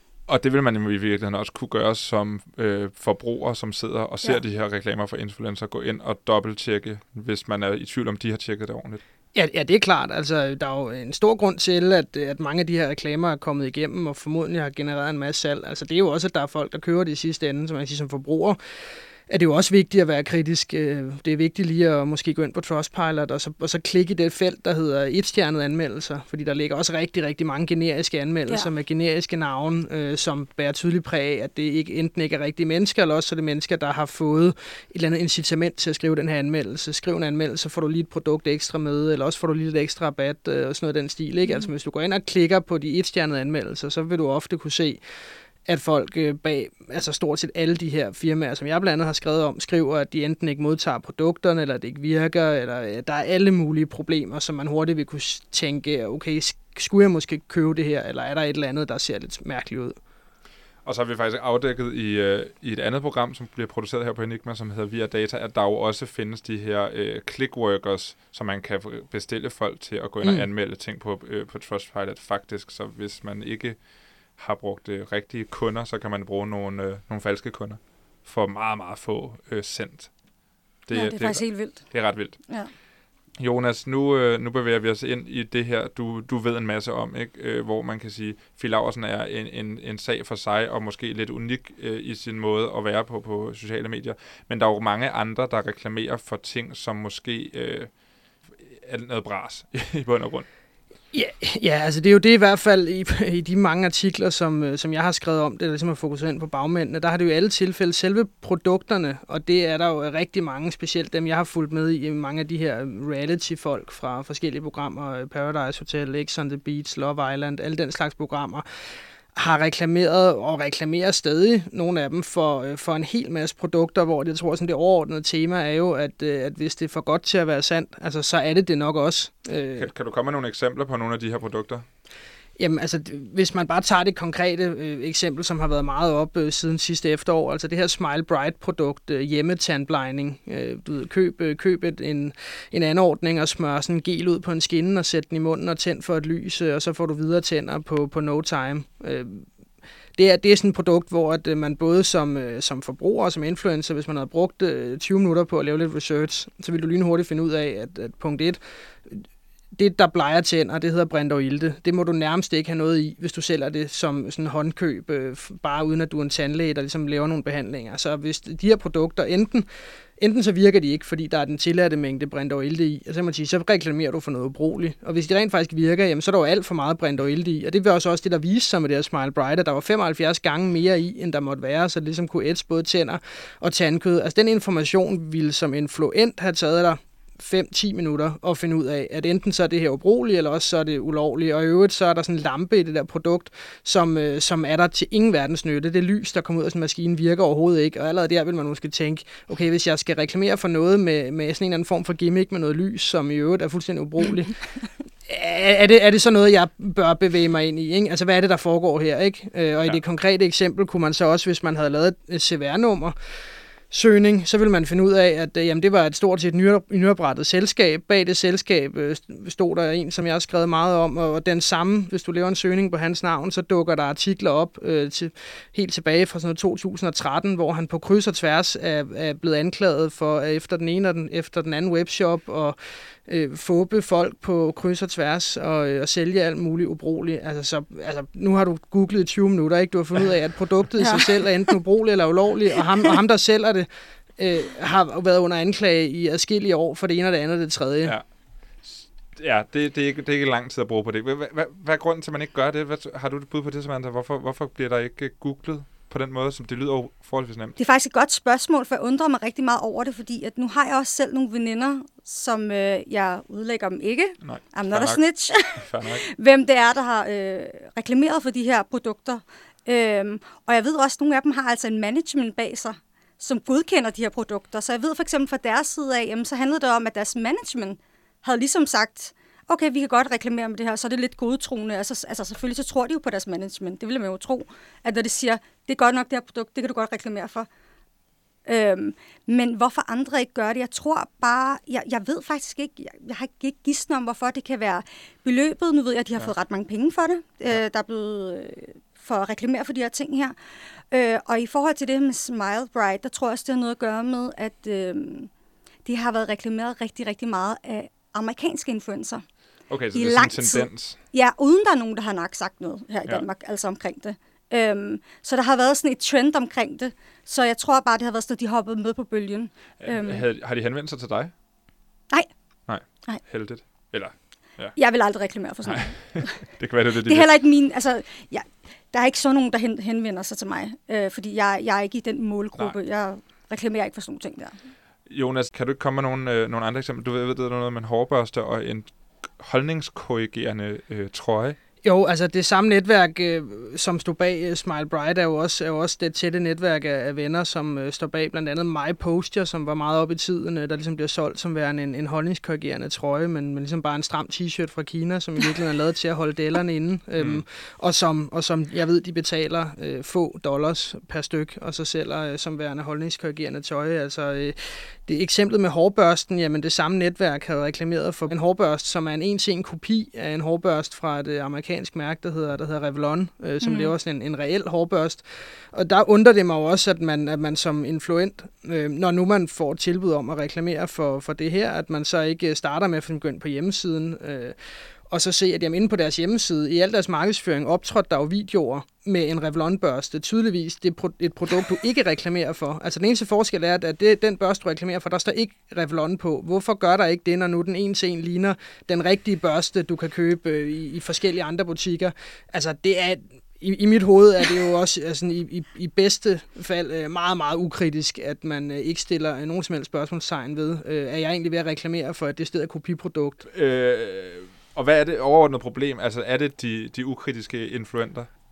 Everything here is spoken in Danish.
Og det vil man jo i virkeligheden også kunne gøre som øh, forbruger, som sidder og ser ja. de her reklamer for influencer, gå ind og dobbelttjekke, hvis man er i tvivl om, de har tjekket det ordentligt. Ja, ja, det er klart. Altså, der er jo en stor grund til, at, at mange af de her reklamer er kommet igennem, og formodentlig har genereret en masse salg. Altså, det er jo også, at der er folk, der kører det i sidste ende, som man siger, som forbruger er det jo også vigtigt at være kritisk. Øh, det er vigtigt lige at måske gå ind på Trustpilot og så, og så klikke i det felt, der hedder et-stjernet anmeldelser, fordi der ligger også rigtig, rigtig mange generiske anmeldelser ja. med generiske navne, øh, som bærer tydeligt præg af, at det ikke, enten ikke er rigtige mennesker, eller også er det mennesker, der har fået et eller andet incitament til at skrive den her anmeldelse. Skriv en anmeldelse, får du lige et produkt ekstra med, eller også får du lige lidt ekstra rabat øh, og sådan noget den stil. Ikke? Mm. Altså hvis du går ind og klikker på de et-stjernede anmeldelser, så vil du ofte kunne se, at folk øh, bag, altså stort set alle de her firmaer, som jeg blandt andet har skrevet om, skriver, at de enten ikke modtager produkterne, eller det ikke virker, eller der er alle mulige problemer, som man hurtigt vil kunne tænke, okay, skulle jeg måske købe det her, eller er der et eller andet, der ser lidt mærkeligt ud? Og så har vi faktisk afdækket i, øh, i et andet program, som bliver produceret her på Enigma, som hedder Via Data, at der jo også findes de her øh, clickworkers, som man kan bestille folk til at gå ind mm. og anmelde ting på, øh, på Trustpilot faktisk. Så hvis man ikke har brugt øh, rigtige kunder, så kan man bruge nogle, øh, nogle falske kunder for meget, meget få øh, sendt. Det, ja, det er det, faktisk helt vildt. Det er ret vildt. Ja. Jonas, nu, øh, nu bevæger vi os ind i det her, du, du ved en masse om, ikke? Øh, hvor man kan sige, Phil Laversen er en, en, en sag for sig, og måske lidt unik øh, i sin måde at være på på sociale medier. Men der er jo mange andre, der reklamerer for ting, som måske øh, er noget bras i bund og grund. Ja, ja, altså det er jo det i hvert fald i, i de mange artikler, som, øh, som jeg har skrevet om, det er ligesom at fokusere ind på bagmændene, der har det jo i alle tilfælde selve produkterne, og det er der jo rigtig mange, specielt dem jeg har fulgt med i, mange af de her reality-folk fra forskellige programmer, øh, Paradise Hotel, X on the Beach, Love Island, alle den slags programmer, har reklameret og reklamerer stadig nogle af dem for, øh, for en hel masse produkter, hvor det, jeg tror, sådan det overordnede tema er jo, at, øh, at hvis det er for godt til at være sandt, altså, så er det det nok også. Øh. Kan, kan du komme med nogle eksempler på nogle af de her produkter? Jamen altså, hvis man bare tager det konkrete øh, eksempel, som har været meget op øh, siden sidste efterår, altså det her Smile Bright-produkt, øh, hjemmetandblejning. Øh, du ved, køb, øh, køb et, en, en anordning og smør sådan en gel ud på en skinne og sæt den i munden og tænd for et lys, øh, og så får du videre tænder på, på no time. Øh, det er, det er sådan et produkt, hvor at øh, man både som, øh, som forbruger og som influencer, hvis man havde brugt øh, 20 minutter på at lave lidt research, så vil du lynhurtigt finde ud af, at, at punkt 1, det, der bleger tænder, det hedder Brindor Det må du nærmest ikke have noget i, hvis du sælger det som sådan håndkøb, øh, bare uden at du er en tandlæge, der ligesom laver nogle behandlinger. Så hvis de her produkter enten enten så virker de ikke, fordi der er den tilladte mængde Brindor i, og så, man sige, så reklamerer du for noget ubrugeligt. Og hvis de rent faktisk virker, jamen, så er der jo alt for meget Brindor i, og det var også, også det, der viste sig med det her Smile Bright, der var 75 gange mere i, end der måtte være, så det ligesom kunne ætse både tænder og tandkød. Altså den information ville som influent have taget dig 5-10 minutter at finde ud af, at enten så er det her ubrugeligt, eller også så er det ulovligt. Og i øvrigt så er der sådan en lampe i det der produkt, som, øh, som er der til ingen verdens nytte. Det lys, der kommer ud af sådan en maskine, virker overhovedet ikke. Og allerede der vil man måske tænke, okay, hvis jeg skal reklamere for noget med, med sådan en eller anden form for gimmick med noget lys, som i øvrigt er fuldstændig ubrugeligt, er det, er det så noget, jeg bør bevæge mig ind i? Ikke? Altså, hvad er det, der foregår her? Ikke? Øh, og i ja. det konkrete eksempel kunne man så også, hvis man havde lavet et CVR-nummer, søgning, så vil man finde ud af, at øh, jamen, det var et stort set nyoprettet selskab. Bag det selskab øh, stod der en, som jeg har skrevet meget om, og den samme, hvis du laver en søgning på hans navn, så dukker der artikler op øh, til, helt tilbage fra sådan 2013, hvor han på kryds og tværs er, er blevet anklaget for øh, efter den ene og den, efter den anden webshop og øh, fåbe folk på kryds og tværs og, øh, og sælge alt muligt ubrugeligt. Altså, så, altså, nu har du googlet i 20 minutter, ikke? Du har fundet ud af, at produktet i ja. sig selv er enten ubrugeligt eller ulovligt, og ham, og ham der sælger det, øh, har været under anklage i adskillige år for det ene og det andet og det tredje. Ja. Ja, det, det, er ikke, det er ikke lang tid at bruge på det. Hvad, hvad, hvad er grunden til, at man ikke gør det? Hvad, har du et bud på det, Samantha? Hvorfor, hvorfor bliver der ikke googlet på den måde, som det lyder forholdsvis nemt? Det er faktisk et godt spørgsmål, for jeg undrer mig rigtig meget over det, fordi at nu har jeg også selv nogle veninder, som øh, jeg udlægger dem ikke. Nej, I'm not a snitch. Hvem det er, der har øh, reklameret for de her produkter. Øhm, og jeg ved også, at nogle af dem har altså en management bag sig, som godkender de her produkter. Så jeg ved for eksempel fra deres side af, jamen, så handlede det om, at deres management havde ligesom sagt, okay, vi kan godt reklamere med det her, så er det lidt godtroende. Altså, altså selvfølgelig så tror de jo på deres management. Det vil man jo tro, at når de siger, det er godt nok det her produkt, det kan du godt reklamere for. Øhm, men hvorfor andre ikke gør det? Jeg tror bare, jeg, jeg ved faktisk ikke, jeg, jeg har ikke gidsne om, hvorfor det kan være beløbet. Nu ved jeg, at de har ja. fået ret mange penge for det. Ja. Øh, der er blevet øh, for at reklamere for de her ting her. Øh, og i forhold til det med Smile Bright, der tror jeg også, det har noget at gøre med, at øh, det har været reklameret rigtig, rigtig meget af amerikanske influencer. Okay, så det er sådan en tendens. Tid. Ja, uden der er nogen, der har nok sagt noget her i ja. Danmark, altså omkring det. Øhm, så der har været sådan et trend omkring det. Så jeg tror bare, det har været sådan, at de hoppede med på bølgen. Øhm. Har, har de henvendt sig til dig? Nej. Nej. Nej. Heldigt. Eller, ja. Jeg vil aldrig reklamere for sådan noget. det kan være, det, det, det er heller ikke min... Altså, ja, der er ikke så nogen, der hen, henvender sig til mig. Øh, fordi jeg, jeg er ikke i den målgruppe. Nej. Jeg reklamerer ikke for sådan nogle ting der. Jonas, kan du ikke komme med nogle, øh, nogle andre eksempler? Du ved, det er noget med en hårbørste og en holdningskorrigerende øh, trøje. Jo, altså det samme netværk, øh, som stod bag øh, Smile Bright, er jo også, er jo også det tætte netværk af, af venner, som øh, står bag blandt andet My Posture, som var meget op i tiden, øh, der ligesom bliver solgt som værende en, en holdningskorrigerende trøje, men, men ligesom bare en stram t-shirt fra Kina, som i virkeligheden er lavet til at holde dellerne inde, øhm, mm. og, som, og som jeg ved, de betaler øh, få dollars per styk, og så sælger øh, som værende holdningskorrigerende tøj. Altså øh, det eksemplet med hårbørsten, jamen det samme netværk havde reklameret for en hårbørst, som er en en-til-en kopi af en hårbørst fra et amerikansk mærke, der hedder, der hedder Revlon, øh, som mm. laver sådan en, en reel hårbørst. Og der undrer det mig jo også, at man, at man som influent, øh, når nu man får et tilbud om at reklamere for, for det her, at man så ikke starter med at ind på hjemmesiden, øh, og så se, at jamen, inde på deres hjemmeside, i al deres markedsføring, optrådte der jo videoer med en Revlon-børste. Tydeligvis det er et produkt, du ikke reklamerer for. Altså den eneste forskel er, at det, den børste, du reklamerer for, der står ikke Revlon på. Hvorfor gør der ikke det, når nu den ene en ligner den rigtige børste, du kan købe øh, i, i forskellige andre butikker? Altså det er i, i mit hoved er det jo også altså, i, i, i bedste fald øh, meget, meget ukritisk, at man øh, ikke stiller nogen som helst spørgsmålstegn ved, øh, er jeg egentlig ved at reklamere for, at det sted er kopiprodukt? Øh og hvad er det overordnede problem? Altså, er det de, de ukritiske influenter?